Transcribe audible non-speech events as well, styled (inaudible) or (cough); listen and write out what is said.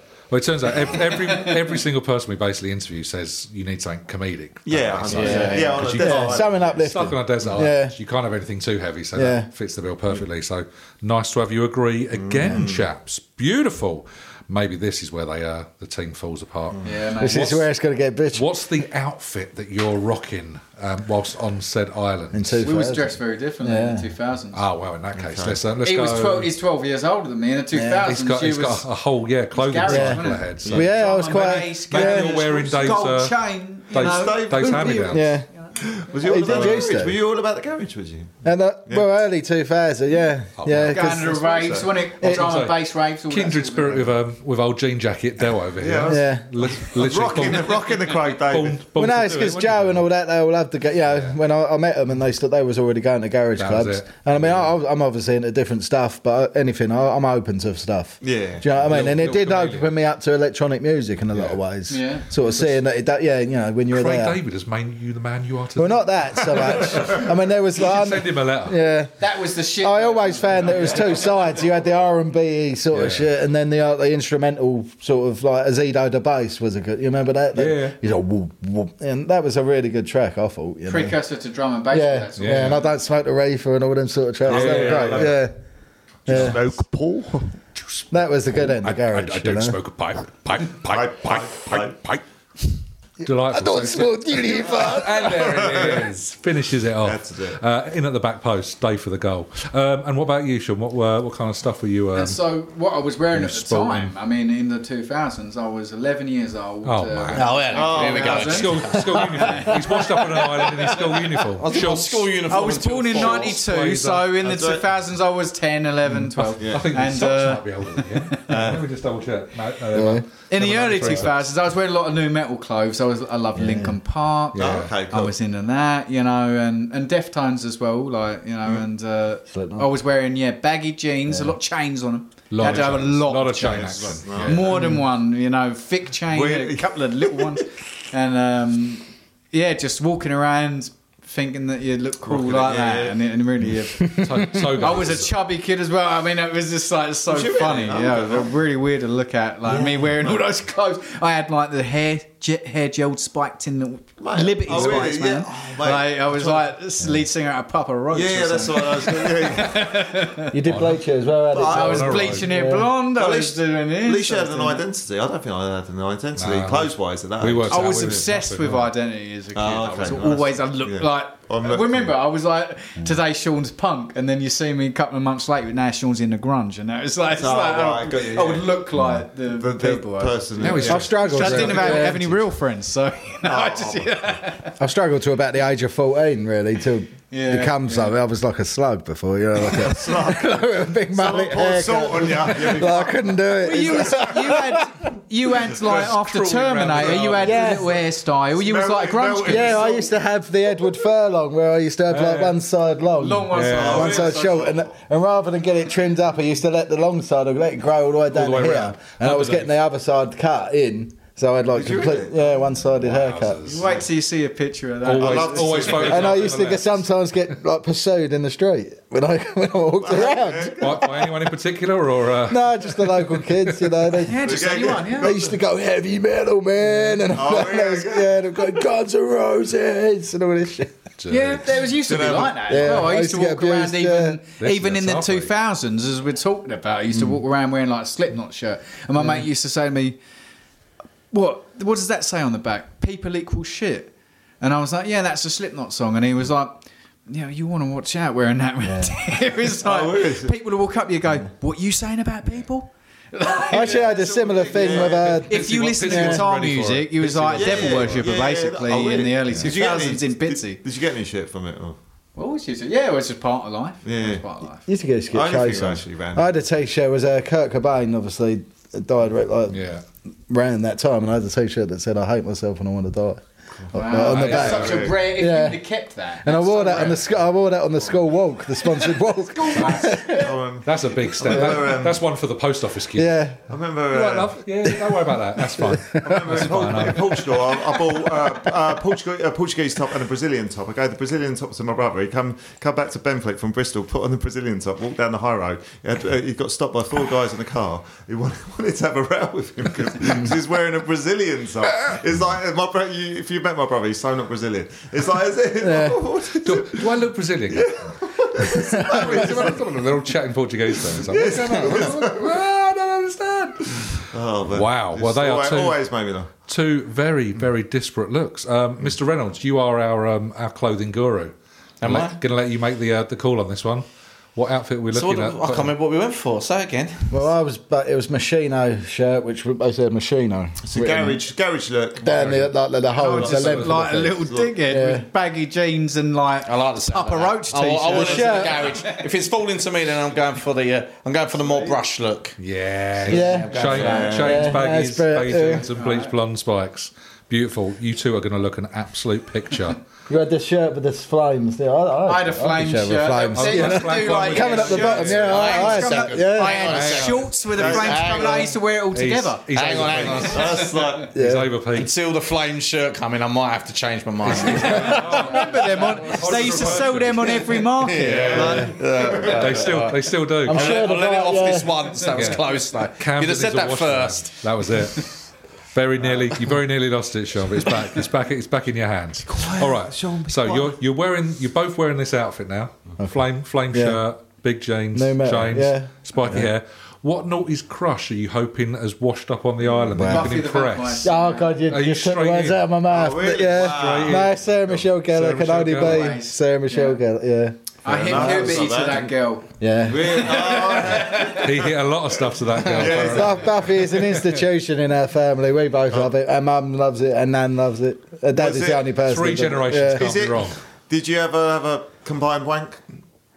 Well, it turns out ev- every every single person we basically interview says you need something comedic. Yeah, Basically. yeah, yeah. yeah, on a yeah, (laughs) desert something Stuck uplifting. on a desert island. Yeah. You can't have anything too heavy, so Yeah. that fits the bill perfectly. So nice to have you agree again, Mm. chaps. Beautiful. Maybe this is where they uh, the team falls apart. Mm. Yeah, mate. This is where it's going to get bitch. What's the outfit that you're rocking um, whilst on said island? In two we was thousand. dressed very differently in Yeah. the 2000s. Oh well, in that case, let's uh, let's he go. was 12, he's 12 years older than me in the 2000s. he's got she he's was got a whole yeah clothing Garage, cycle wasn't it? ahead. So. Well, yeah, I was quite. Ace, Maybe gold- you're wearing Dave's, gold uh, chain, you Dave's- know. Dave's hand-me-downs. Yeah, Was you all He about did the used garage? to. Were you all about the garage? Was you? and uh, well, early two thousand. Yeah, yeah. Going to 'cause- the raves, when it, Yeah. drum Sorry. and bass raves. All that Kindred sort spirit with um, with old jean jacket Dell over here. Yeah. yeah. Li- Rocking the rocking the Craig David. Well, no, it's because Joe and all that, they all loved to go. You know, when I, I met them and they st- they was already going to garage That was clubs. it. And I mean, I, I'm obviously into different stuff, but anything, I, I'm open to stuff. Yeah. Do you know what I mean? And it Little- did little chameleon. open me up to electronic music in a lot of ways. Yeah. Sort of seeing that, it, do- yeah, you know, when you're Craig there. David has made you the man you are today. Well, not that so much. (laughs) I mean, there was like. Send him a letter. Yeah. of- That was the shit. I always found that it was two sides. You had the R and B sort of Yeah. shit, and then the uh, the instrumental sort of like Azido the bass was a good. You remember that? That- Yeah. He's like, whoop, whoop. and that was a really good track. I thought. You know? precursor to drum and bass. Yeah, that's yeah, all. and I don't smoke the reefer and all them sort of tracks. Yeah, that yeah, was yeah, great. Yeah. Yeah. Smoke Paul. that was the good end I, of garage. I, I you don't know? smoke a pipe. Pipe, pipe, pipe, Pipe, pipe, pipe, pipe. Delightful. So- the reefer. And there it is. (laughs) Finishes it off. That's it. Uh, in at the back post, day for the goal. Um, and what about you, Sean? What were, what kind of stuff were you? Um, And so what I was wearing at the Sporting. time, I mean, in the 2000s, I was 11 years old. uh, Oh, man. Oh, yeah. here we go. 2000. school, school uniform. He's washed up on an island in his school uniform. School, school I uniform. was until born in four. 92, so in the 2000s I was 10, 11, 12. I think the and, socks uh, might be older than (laughs) you. Let me just double check. uh, No, no, they weren't. In They the weren't early three. 2000s, I was wearing a lot of new metal clothes. I was I loved Linkin Park. Yeah. Oh, okay, I cool. was into that, you know, and and Deftones as well, like you know, and uh, Slipknot. I was wearing yeah baggy jeans, a lot of chains on them. Lot Had of to have a chains. lot, Lot of of chains, chains. Yeah. more than one, you know, thick chain, Really? a couple of little ones, and um, yeah, just walking around thinking that you look cool Rocking it, like yeah, that, yeah. and, it, and really. you- So- so I good. was a chubby kid as well. I mean, it was just like so you really? funny. Oh, Yeah, okay. they're really weird to look at. Like me wearing all those clothes. I had like the hair jet hair gelled spiked in the Mate, Liberty oh, really? spikes, man. Yeah. Oh, mate. like I was like this lead singer at Papa Roach. Yeah, yeah, or that's something. what I was. (laughs) Yeah. (laughs) You did bleach it as well. hadn't you? I was Papa Roach. bleaching it blonde. I At was least, doing this. at least you I had was an doing that. identity. I don't think I had an identity, No. clothes wise, at that. We age. were I was That obsessed nothing, with yeah. identity as a kid. Oh, I was okay, nice. always, I looked Yeah. like. I'm looking- remember, I was like, today Sean's punk, and then you see me a couple of months later, now Sean's in the grunge, and it's like, it's Oh, like right, I, got you, I would yeah. look like the, the, the people. person. Now he's- I've struggled. I to- didn't have, yeah. have any real friends, so (laughs) you know, I just, yeah. Oh. I've struggled to about the age of fourteen, really, to Yeah, become something. I was like a slug before, you know, like a slug, (laughs) big Someone mullet poured salt haircut. on (laughs) you. Like, I couldn't do it. (laughs) you, was, you had you had like after crawling around the Terminator, you had garden. the little hairstyle. You was like a grunge Melted- kid. Yeah, I used to have the Edward Furlong where I used to have like one side long, Long one Yeah. side, one side short, and, and rather than get it trimmed up, I used to let the long side, I let it grow all the way down the way here, round. and I was Underneath. getting the other side cut in. So I had like complete, yeah, one-sided haircut. Wowzers. Wait till you see a picture of that. Always, love to always see photograph And I used to the get, left. sometimes get like pursued in the street when I (laughs) when I walked around. by, by anyone in particular, or uh, No, just the local kids, you know. They, yeah, just anyone, yeah. They used to go heavy metal, man, and Oh, and (laughs) I was- yeah. yeah, they've got Guns N' Roses and all this shit. Yeah, there was used to be like that. Yeah, as well. I, used to, get walk around abused, even yeah. even in the That's halfway. two thousands, as we're talking about. I used to walk around wearing like a Slipknot shirt, and my mate used to say to me, "What? What does that say on the back? People equal shit." And I was like, "Yeah, that's a Slipknot song," and he was like. Yeah, you want to watch out wearing that. (laughs) it was like really? people would walk up, you go, "What you saying about people?" Actually, I had a similar thing with uh, if you wa- listen to Pitsy wasn't guitar ready for it. music, he was like Yeah, devil yeah, worshipper yeah, yeah. basically Oh, really? in the early two Did you get any- thousands in Bitsy. Did, did you get any shit from it? Or? What was you? Yeah, it was just part of life. Yeah. it was part of life. Used to get to I get don't think chosen. I actually ran. I had a t-shirt. Was uh, Kurt Cobain obviously died right like yeah. around that time, and I had a t-shirt that said "I hate myself and I want to die" Uh, Wow. on the That's back. such a rare. If Yeah. you'd have kept that, And (laughs) I that's wore so that on rare. the sc- I wore that on the school walk, the sponsored walk. Um, That's a big step. Well, That- um, that's one for the post office queue. yeah, I remember. Uh, Right, love. Yeah, don't worry about that. That's (laughs) fine. I remember in, Port- in Portugal, I, I bought uh, uh, Portugal, a Portuguese top and a Brazilian top. I gave the Brazilian top to my brother. He come come back to Benfleet from Bristol, put on the Brazilian top, walked down the high road. He, had, uh, he got stopped by four guys in a car. He wanted, (laughs) wanted to have a row with him because he's wearing a Brazilian top. It's like uh, my brother. You, if you met my brother, he's so not Brazilian. It's like, is it? (laughs) Do, do I look Brazilian? (laughs) They're all chatting Portuguese then. It's like, what's going on? I don't understand. Oh, but Wow. Well, it's they are always, two- always made me laugh. Two very, very disparate looks. Hmm. Um, Mr. Reynolds, you are our um, our clothing guru. I'm Am I? going to let you make the uh, the call on this one. What outfit we're So looking what, at? I can't remember what we went for. Say again. well, I was, but it was Machino shirt, which they said Machino. It's a garage garage look. Down the like the, the hole, I was the just length. like a of it. little dickhead with baggy jeans and like I like the sound upper of that. roach I, t-shirt. I want it to the garage. (laughs) If it's falling to me, then I'm going for the uh, I'm going for the more brush look. Yeah. Yeah. Change, Yeah. Yeah, change that's baggies, fair, baggy yeah. jeans, and bleach blonde spikes. Beautiful. You two are going to look an absolute (laughs) picture. You had the shirt with the flames. Yeah, I, I, I had a like the flame shirt shirt. with flames. They used to Yeah. do, like, Coming up the shirts. bottom, yeah, I- I had Coming that, up- yeah. I had Hang shorts with the flames Hang coming. out. on. I used to wear it all together. He's, he's Hang on, over- hang on. That's like He's Yeah. overpaid. until the flame shirt coming, I might have to change my (laughs) mind. Remember them on? They used to sell them on every market. They still, they still do. I'm I sure let, the I let it right- off yeah. this once. That was Yeah. close though. Camden You'd have is said a that washer. first. That was it. Very nearly, you very nearly lost it, Sean. But it's back. It's back. It's back in your hands. All right. Sean, be so quiet. you're you're wearing you're both wearing this outfit now. Flame flame Yeah. shirt, big jeans, No matter, chains, yeah. spiky hair. What naughty's crush are you hoping has washed up on the island Wow. that you Buffy can the impress? Oh god, you, Are you you took the straight words in? out of my mouth. Oh, really? but yeah, Wow. no, Sarah Michelle Gellar Sarah can Michelle only be Gellar. Sarah Michelle Gellar. I hit enough. puberty Not to bad. that girl. Yeah, (laughs) yeah. He hit a lot of stuff to that girl. apparently. Buff- Buffy is an institution in our family. We both love it. Our mum loves it. Our nan loves it. Our dad Was is it the only person. Three that doesn't. generations Yeah. can't Is be it- wrong. Did you ever have a (laughs) combined wank?